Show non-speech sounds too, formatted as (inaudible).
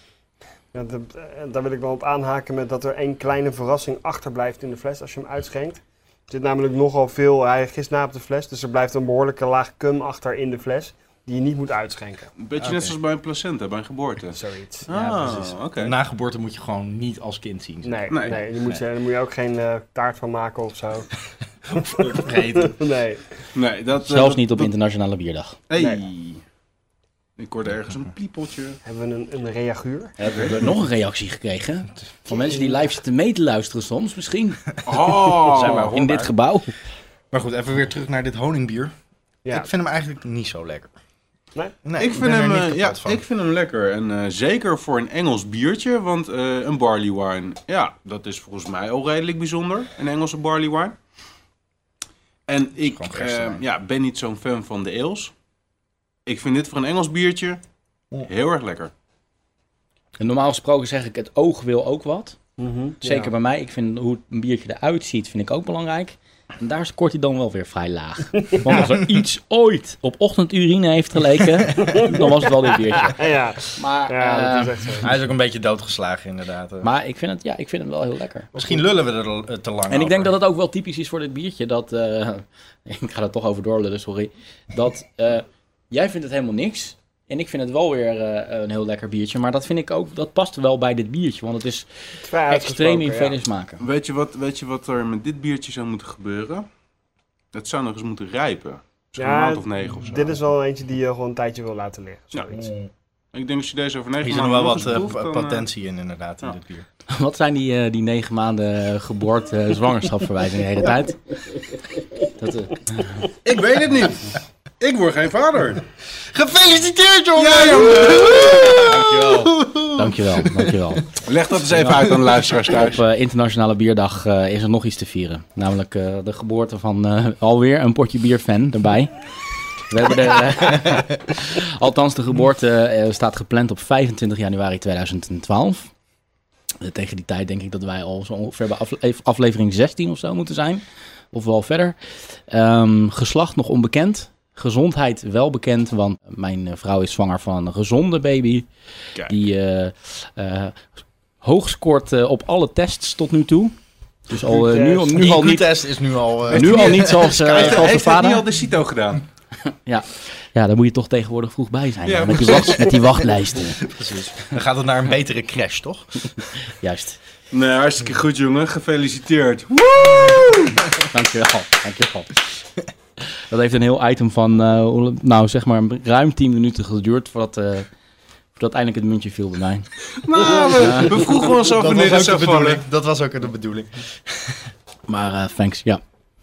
Ja, dat- eh, daar wil ik wel op aanhaken met dat er één kleine verrassing achterblijft in de fles als je hem uitschenkt. Er zit namelijk nogal veel gisteren na op de fles, dus er blijft een behoorlijke laag cum achter in de fles die je niet moet uitschenken. Een (laughs) beetje net zoals bij een placenta, bij een geboorte. Zoiets. ah, oké. Nou, Na geboorte moet je gewoon niet als kind zien. zeg. Nee, nee. Nee. daar, moet je, daar moet je ook geen eh, taart van maken of zo. (laughs) Vergeten. nee. Nee, dat, eh, zelfs dat- niet op dat- Internationale Bierdag. Hey. Ik hoorde ergens een piepeltje. Hebben we een, een reaguur? Hebben we nog een reactie gekregen? Van mensen die live zitten mee te luisteren soms, misschien. Oh, in dit gebouw. Maar goed, even weer terug naar dit honingbier. Ja. Ik vind hem eigenlijk niet zo lekker. Nee? Nee, ik, vind ben er hem, niet eh, ja, kapot van. ik vind hem lekker. En eh, zeker voor een Engels biertje, want eh, een barley wine, ja, dat is volgens mij al redelijk bijzonder. Een Engelse barley wine. En ik gewoon gerstewijn. eh, ja, ben niet zo'n fan van de eels. Ik vind dit voor een Engels biertje heel erg lekker. En normaal gesproken zeg ik, het oog wil ook wat. Zeker Mhm. Ja. bij mij. Ik vind hoe een biertje eruit ziet, vind ik ook belangrijk. En daar scoort hij dan wel weer vrij (laughs) laag. Want als er iets ooit op ochtendurine heeft (laughs) geleken, dan was het wel dit biertje. Ah, Ja, ja. Maar, ja, dat eh, is echt zo. Hij is ook een beetje doodgeslagen inderdaad. eh. maar ik, vind het, ja, ik vind hem wel heel lekker. Misschien lullen we er eh, te lang En ik denk over. dat het ook wel typisch is voor dit biertje. Dat, eh, (laughs) ik ga er toch over doorlullen, sorry. Dat eh, jij vindt het helemaal niks. En ik vind het wel weer eh, een heel lekker biertje. Maar dat vind ik ook, dat past wel bij dit biertje. Want het is Vrij extreem uitgesproken, in ja. vele smaken. Weet je, wat, weet je wat er met dit biertje zou moeten gebeuren? Het zou nog eens moeten rijpen. Misschien Ja, een maand of negen of zo. Dit is wel eentje die je gewoon een tijdje wil laten liggen. Ja. Zoiets. Ik denk als je deze over negen Hier maanden zit nog wel nog wat eens eh, proeft, pa- dan, eh, potentie in inderdaad, in dit bier. (laughs) Wat zijn die, eh, die negen maanden geboorte zwangerschapverwijzingen de hele tijd? Dat, eh, Ik weet het niet. Ik word geen vader. Gefeliciteerd jongen! dankjewel, dankjewel. Leg dat eens even uit aan de luisteraars (laughs) Op eh, Internationale Bierdag eh, is er nog iets te vieren. Namelijk eh, de geboorte van eh, alweer een potje bierfan erbij. We hebben de, eh, (laughs) althans, de geboorte eh, staat gepland op 25 januari 2012. Eh, tegen die tijd denk ik dat wij al zo ongeveer bij afle- aflevering 16 of zo moeten zijn. Of wel verder. Ehm, geslacht nog onbekend. Gezondheid wel bekend, want mijn eh, vrouw is zwanger van een gezonde baby. Kijk. Die eh, eh, hoog scoort eh, op alle tests tot nu toe. Dus al, eh, nu, nu, al Die niet, test is nu al... eh, nu al niet zoals, eh, zoals de Heeft hij niet vader. al de CITO gedaan? Ja, daar moet je toch tegenwoordig vroeg bij zijn. Ja, hè, met, die wacht, met die wachtlijsten. (laughs) Precies. Dan gaat het naar een betere crash, toch? Juist. Nee, hartstikke goed jongen. Gefeliciteerd. Dankjewel, dankjewel. Dat heeft een heel item van, eh, hoe- nou zeg maar, ruim 10 minuten geduurd voordat, eh, voordat eindelijk het muntje viel bij mij. Nou, we, we vroegen ons af wanneer het was ook zou de vallen. bedoeling. Dat was ook de bedoeling. Maar eh, thanks, ja.